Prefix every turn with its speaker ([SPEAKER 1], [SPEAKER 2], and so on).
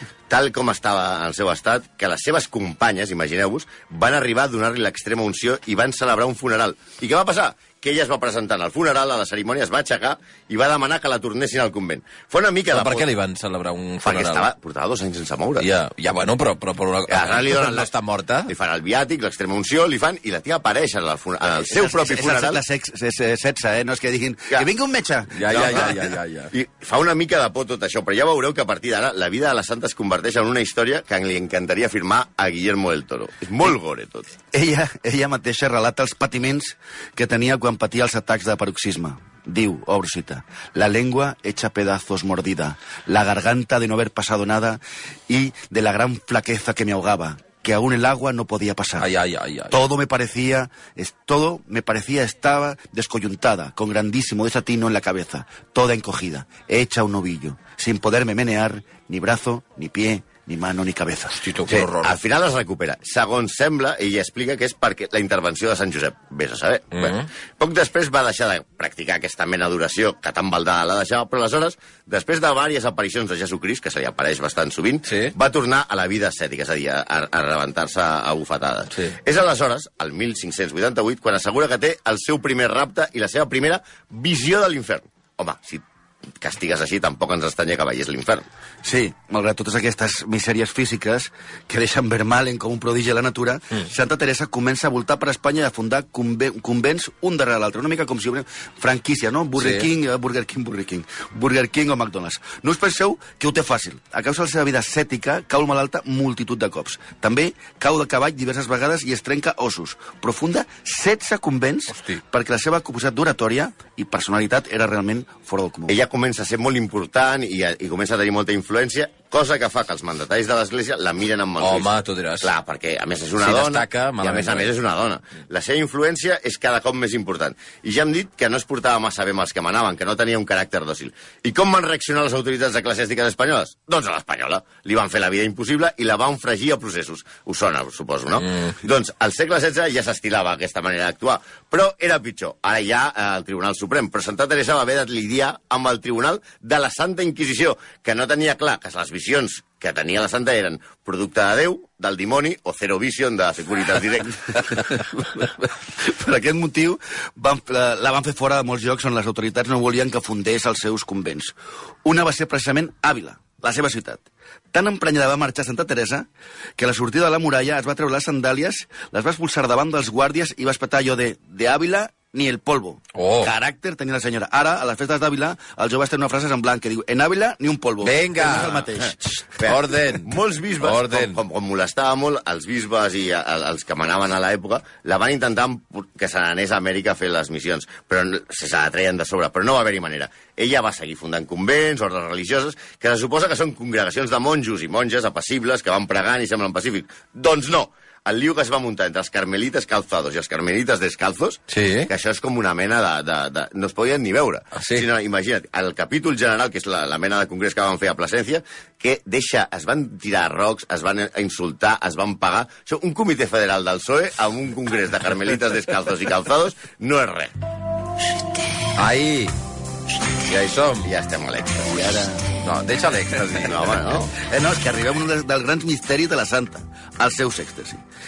[SPEAKER 1] tal com estava en el seu estat, que les seves companyes, imagineu-vos, van arribar a donar-li l'extrema unció i van celebrar un funeral. I què va passar? que ella es va presentar al funeral, a la cerimònia, es va aixecar i va demanar que la tornessin al convent. Fa una mica
[SPEAKER 2] Però
[SPEAKER 1] de...
[SPEAKER 2] per
[SPEAKER 1] por-
[SPEAKER 2] què li van celebrar un
[SPEAKER 1] Perquè
[SPEAKER 2] funeral?
[SPEAKER 1] estava, portava dos anys sense moure.
[SPEAKER 2] Ja, ja bueno, però... però, però
[SPEAKER 1] I ara li donen
[SPEAKER 2] no està morta?
[SPEAKER 1] Li fan el viàtic, l'extrema unció, li fan... I la tia apareix en el, fun- en el seu propi
[SPEAKER 3] és,
[SPEAKER 1] funeral.
[SPEAKER 3] És el segle sex- se- se- setze, eh? No és que diguin...
[SPEAKER 1] Ja.
[SPEAKER 3] Que vingui un metge!
[SPEAKER 2] Ja, ja,
[SPEAKER 1] No,
[SPEAKER 2] ja,
[SPEAKER 1] clar.
[SPEAKER 2] ja, ja, ja.
[SPEAKER 1] I fa una mica de por tot això, però ja veureu que a partir d'ara la vida de la Santa es converteix en una història que li encantaria firmar a Guillermo del Toro. És molt gore tot.
[SPEAKER 3] Ella, ella mateixa relata els patiments que tenia quan patia els atacs de paroxisme. Diu, obro cita, la lengua hecha pedazos mordida, la garganta de no haber pasado nada y de la gran flaqueza que me ahogaba, que aún el agua no podía pasar.
[SPEAKER 2] Ai, ai, ai, ai.
[SPEAKER 3] Todo me parecía, es- todo me parecía estaba descoyuntada, con grandísimo desatino en la cabeza, toda encogida, hecha un ovillo, sin poderme menear ni brazo, ni pie, ni mano, ni cabeza.
[SPEAKER 2] Hosti, tu,
[SPEAKER 1] Sí,
[SPEAKER 2] que horror.
[SPEAKER 1] al final es recupera. Segons sembla, ella explica que és perquè la intervenció de Sant Josep. Vés a saber. Mm
[SPEAKER 2] Mhm.
[SPEAKER 1] -hmm. Bé, poc després va deixar de practicar aquesta mena d'oració que tan baldada la deixava, però aleshores, després de diverses aparicions de Jesucrist, que se li apareix bastant sovint,
[SPEAKER 2] Sí.
[SPEAKER 1] va tornar a la vida ascètica, és a dir, a, a, a rebentar-se a bufetades.
[SPEAKER 2] Sí.
[SPEAKER 1] És aleshores, al 1588, quan assegura que té el seu primer rapte i la seva primera visió de l'infern. Home, si castigues així, tampoc ens estranya que veiés l'infern.
[SPEAKER 3] Sí, malgrat totes aquestes misèries físiques que deixen ver Malen com un prodigi a la natura, mm. Santa Teresa comença a voltar per Espanya i a fundar conve convents un darrere l'altre, una mica com si obrim franquícia, no? Burger
[SPEAKER 2] Sí.
[SPEAKER 3] sí. King, eh, Burger King, Burger King, Burger King o McDonald's. No us penseu que ho té fàcil. A causa de la seva vida ascètica, cau malalta multitud de cops. També cau de cavall diverses vegades i es trenca ossos. Profunda 16 convents
[SPEAKER 2] Hosti.
[SPEAKER 3] perquè la seva capacitat d'oratòria i personalitat era realment fora del comú.
[SPEAKER 1] ella comença a ser molt important i, i comença a tenir molta influència, cosa que fa que els mandataris de l'Església la miren amb mals
[SPEAKER 2] Home,
[SPEAKER 1] ulls.
[SPEAKER 2] tu diràs.
[SPEAKER 1] Clar, perquè a més és una
[SPEAKER 2] Si
[SPEAKER 1] dona
[SPEAKER 2] destaca,
[SPEAKER 1] i a
[SPEAKER 2] malament
[SPEAKER 1] més a
[SPEAKER 2] no
[SPEAKER 1] més
[SPEAKER 2] és.
[SPEAKER 1] és una dona. La seva influència és cada cop més important. I ja hem dit que no es portava massa bé amb els que manaven, que no tenia un caràcter dòcil. I com van reaccionar les autoritats eclesiàstiques espanyoles? Doncs a l'espanyola. Li van fer la vida impossible i la van fregir a processos. Us sona, suposo, no? Mm. Doncs al segle XVI ja s'estilava aquesta manera d'actuar, però era pitjor. Ara hi ha eh, el Tribunal Suprem, però Santa Teresa va haver de lidiar amb el Tribunal de la Santa Inquisició, que no tenia clar que les visions que tenia la santa eren producte de Déu, del dimoni o Zero Vision de Securitas Direct.
[SPEAKER 3] Per aquest motiu van, la, la van fer fora de molts llocs on les autoritats no volien que fundés els seus convents. Una va ser precisament Ávila, la seva ciutat. Tan emprenyada va marxar Santa Teresa que a la sortida de la muralla es va treure les sandàlies, les va expulsar davant dels guàrdies i va espetar allò de «de Ávila ni el polvo».
[SPEAKER 2] Oh.
[SPEAKER 3] Caràcter tenia la senyora. Ara, a les festes d'Àvila, els joves tenen una frase en blanc que diu «en Ávila ni un polvo».
[SPEAKER 2] Vinga!
[SPEAKER 3] És el mateix.
[SPEAKER 1] Bé,
[SPEAKER 2] Orden!
[SPEAKER 1] Molts bisbes,
[SPEAKER 2] Orden.
[SPEAKER 1] Com, com, com molestava molt, els bisbes i eh, els que manaven a l'època, la van intentar empu- que se n'anés a Amèrica a fer les missions, però n- se se la treien de sobre, però no va haver-hi manera. Ella va seguir fundant convents, ordres religioses, que se suposa que són congregacions de monjos i monges apassibles que van pregant i semblen pacífics. Doncs no! El liu que es va muntar entre els carmelites calzados i els carmelites descalzos,
[SPEAKER 2] Sí.
[SPEAKER 1] que això és com una mena de... de, de no es podien ni veure.
[SPEAKER 2] Ah, sí?
[SPEAKER 1] Sinó, imagina't, el capítol general, que és la, la mena de congrés que van fer a Plasencia, que deixa, es van tirar rocs, es van insultar, es van pagar... Això, un comitè federal del PSOE amb un congrés de carmelites descalzos i calzados no és res.
[SPEAKER 2] Ai! Ja hi som.
[SPEAKER 1] I ja estem a l'extra. I ara...
[SPEAKER 2] No, deixa l'èxtasi.
[SPEAKER 1] No, home, no.
[SPEAKER 3] Eh, no, és que arribem a un dels, dels grans misteris de la santa, el seu èxtasi.